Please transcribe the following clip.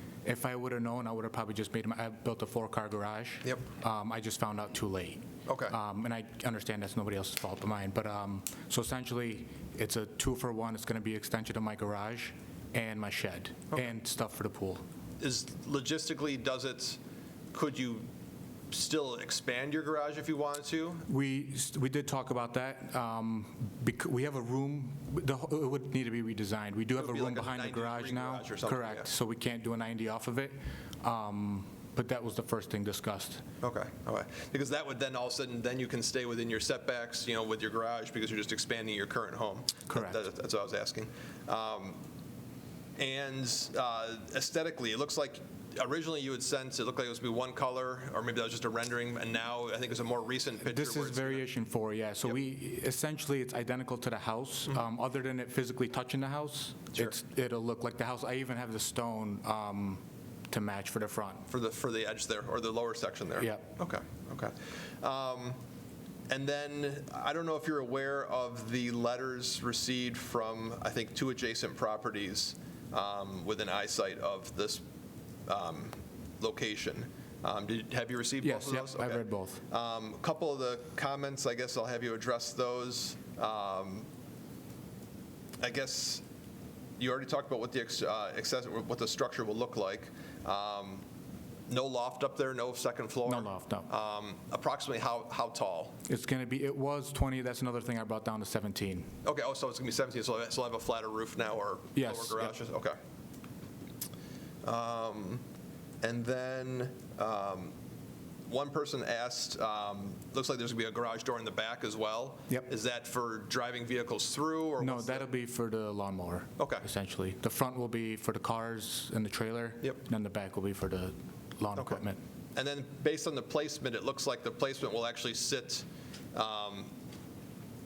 If I would have known, I would have probably just made, my- I built a four-car garage. Yep. Um, I just found out too late. Okay. Um, And I understand that's nobody else's fault but mine, but, um, so essentially, it's a two-for-one. It's going to be extension of my garage and my shed and stuff for the pool. Is, logistically, does it, could you still expand your garage if you wanted to? We, we did talk about that. um, bec- We have a room, the wh- it would need to be redesigned. We do have a would be room like a behind the 90 garage degree now. garage or something, yeah. Correct, so we can't do a 90 off of it. Um, But that was the first thing discussed. Okay, all right. Because that would then all of a sudden, then you can stay within your setbacks, you know, with your garage, because you're just expanding your current home. Correct. That- That's what I was asking. Um, And uh, aesthetically, it looks like, originally you had sent, it looked like it was gonna be one color, or maybe that was just a rendering, and now I think there's a more recent picture. This where is it's gonna- variation four, yeah. So Yep. Mm-hmm. we, essentially, it's identical to the house. um, Other than it physically touching the house, Sure. it's, it'll look like the house. I even have the stone um, to match for the front. For the, for the edge there, or the lower section there? Yeah. Okay, okay. Um, And then, I don't know if you're aware of the letters received from, I think, two adjacent properties um, within eyesight of this um, location. Um, did- Have you received both Yes, of yep, those? I've Okay. read both. Um, A Couple of the comments, I guess I'll have you address those. Um, I guess you already talked about what the ex- uh, access, what the structure will look like. Um, No loft up there, no second floor? No loft, no. Um, Approximately how, how tall? It's going to be, it was 20, that's another thing I brought down to 17. Okay, oh, so it's going to be 17, so it'll have a flatter roof now or lower Yes, yep. garages? Okay. Um, And then, um, one person asked, um, looks like there's going to be a garage door in the back as well? Yep. Is that for driving vehicles through or? No, what's the- that'll be for the lawnmower. Okay. Essentially. The front will be for the cars and the trailer. Yep. And then the back will be for the lawn Okay. equipment. And then, based on the placement, it looks like the placement will actually sit um,